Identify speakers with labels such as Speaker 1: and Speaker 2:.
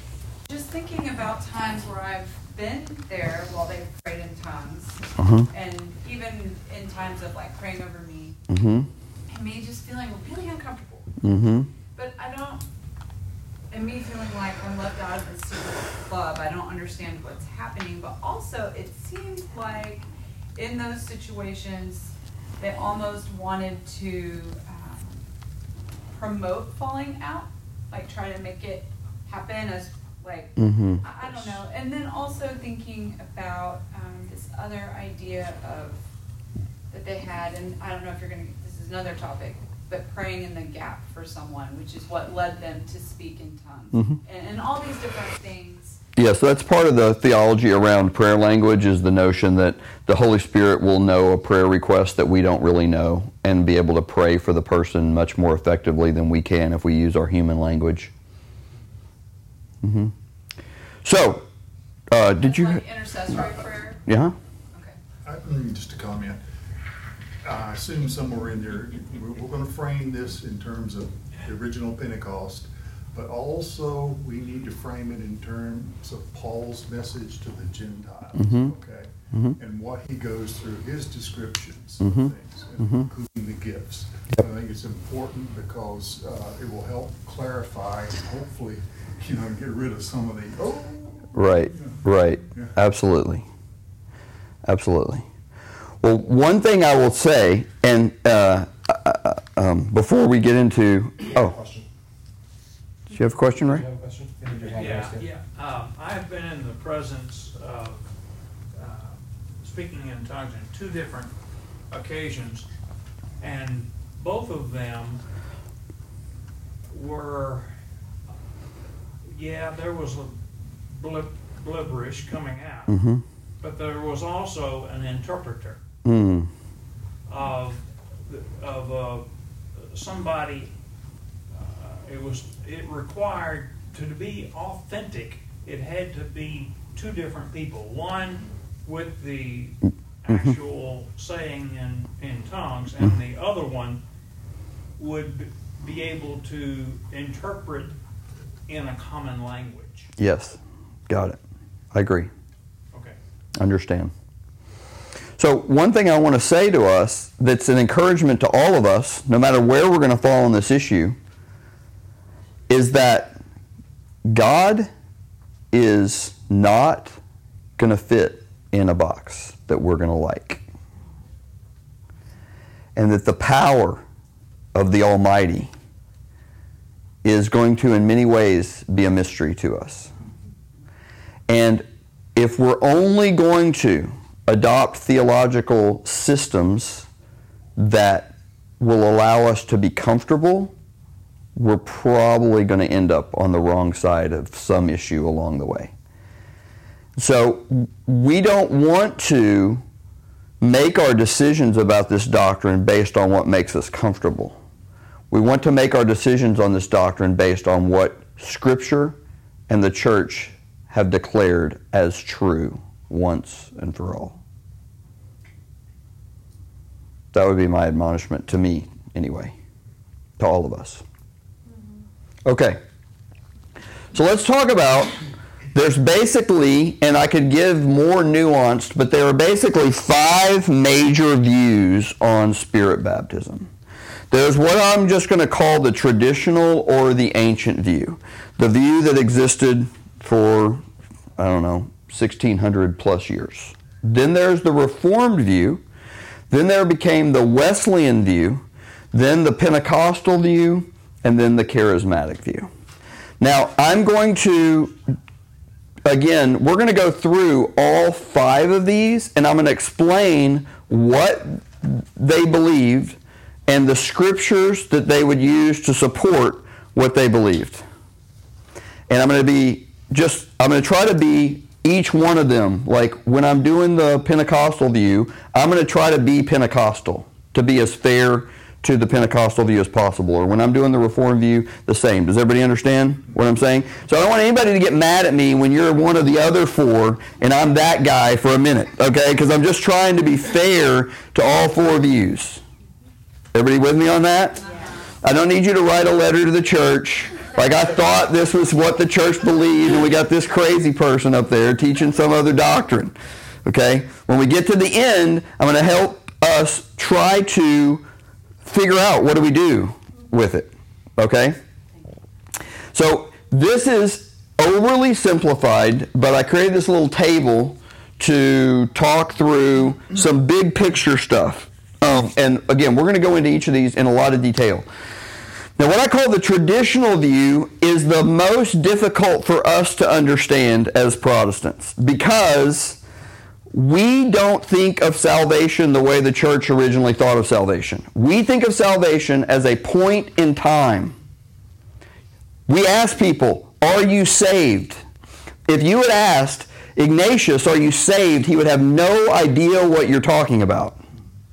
Speaker 1: just thinking about times where I've been there while they've prayed in tongues,
Speaker 2: Uh-huh.
Speaker 1: and even in times of like praying over me,
Speaker 2: Mm-hmm.
Speaker 1: and me just feeling really uncomfortable.
Speaker 2: Mm-hmm.
Speaker 1: But I don't, and me feeling like I'm left out of this secret club. I don't understand what's happening. But also, it seems like in those situations, they almost wanted to um, promote falling out, like try to make it happen as like
Speaker 2: Mm-hmm.
Speaker 1: I I don't know. And then also thinking about um, other idea of that they had, and I don't know if you're going to, this is another topic, but praying in the gap for someone, which is what led them to speak in tongues.
Speaker 2: Mhm.
Speaker 1: And, and all these different things.
Speaker 2: Yeah, so that's part of the theology around prayer language is the notion that the Holy Spirit will know a prayer request that we don't really know and be able to pray for the person much more effectively than we can if we use our human language. Mm-hmm. So, uh, did you?
Speaker 1: Like intercessory prayer.
Speaker 2: Yeah.
Speaker 3: I- Just a comment. I assume somewhere in there, we're, we're gonna frame this in terms of the original Pentecost, but also we need to frame it in terms of Paul's message to the Gentiles,
Speaker 2: Mhm.
Speaker 3: okay?
Speaker 2: Mhm.
Speaker 3: And what he goes through, his descriptions
Speaker 2: Mhm.
Speaker 3: of things,
Speaker 2: Mhm.
Speaker 3: including the gifts.
Speaker 2: Yep.
Speaker 3: I think it's important because uh, it will help clarify and hopefully, you know, get rid of some of the, oh.
Speaker 2: Right, right.
Speaker 3: Yeah.
Speaker 2: Absolutely. Absolutely. Well, one thing I will say, and uh, uh, um, before we get into. Oh,
Speaker 4: Question.
Speaker 2: do you have a question,
Speaker 4: Do
Speaker 2: Ray?
Speaker 4: have a question? You need your hand
Speaker 5: Yeah, yeah. Um, I've been in the presence of uh, speaking in tongues on two different occasions, and both of them were, yeah, there was a blib, blibberish coming out,
Speaker 2: Mm-hmm.
Speaker 5: But there was also an interpreter
Speaker 2: Mm.
Speaker 5: of of uh, somebody. Uh, it was it required to be authentic. It had to be two different people. One with the actual saying in in tongues, and the other one would be able to interpret in a common language.
Speaker 2: Yes. Got it. I agree. Understand. So, one thing I want to say to us that's an encouragement to all of us, no matter where we're going to fall on this issue, is that God is not going to fit in a box that we're going to like. And that the power of the Almighty is going to, in many ways, be a mystery to us. And if we're only going to adopt theological systems that will allow us to be comfortable, we're probably going to end up on the wrong side of some issue along the way. So we don't want to make our decisions about this doctrine based on what makes us comfortable. We want to make our decisions on this doctrine based on what Scripture and the church have declared as true once and for all. That would be my admonishment to me, anyway, to all of us. Okay. So let's talk about there's basically, and I could give more nuanced, but there are basically five major views on spirit baptism. There's what I'm just going to call the traditional or the ancient view, the view that existed for, I don't know, 1600 plus years. Then there's the Reformed view. Then there became the Wesleyan view, then the Pentecostal view, and then the Charismatic view. Now, I'm going to, again, we're going to go through all five of these, and I'm going to explain what they believed and the scriptures that they would use to support what they believed. And I'm going to be just, I'm going to try to be each one of them. Like when I'm doing the Pentecostal view, I'm going to try to be Pentecostal, to be as fair to the Pentecostal view as possible. Or when I'm doing the Reformed view, the same. Does everybody understand what I'm saying? So I don't want anybody to get mad at me when you're one of the other four and I'm that guy for a minute, okay? Because I'm just trying to be fair to all four views. Everybody with me on that? I don't need you to write a letter to the church. Like I thought this was what the church believed, and we got this crazy person up there teaching some other doctrine. Okay? When we get to the end, I'm going to help us try to figure out what do we do with it. Okay? So this is overly simplified, but I created this little table to talk through some big picture stuff. Um, and again, we're going to go into each of these in a lot of detail. Now, what I call the traditional view is the most difficult for us to understand as Protestants because we don't think of salvation the way the church originally thought of salvation. We think of salvation as a point in time. We ask people, Are you saved? If you had asked Ignatius, Are you saved? he would have no idea what you're talking about.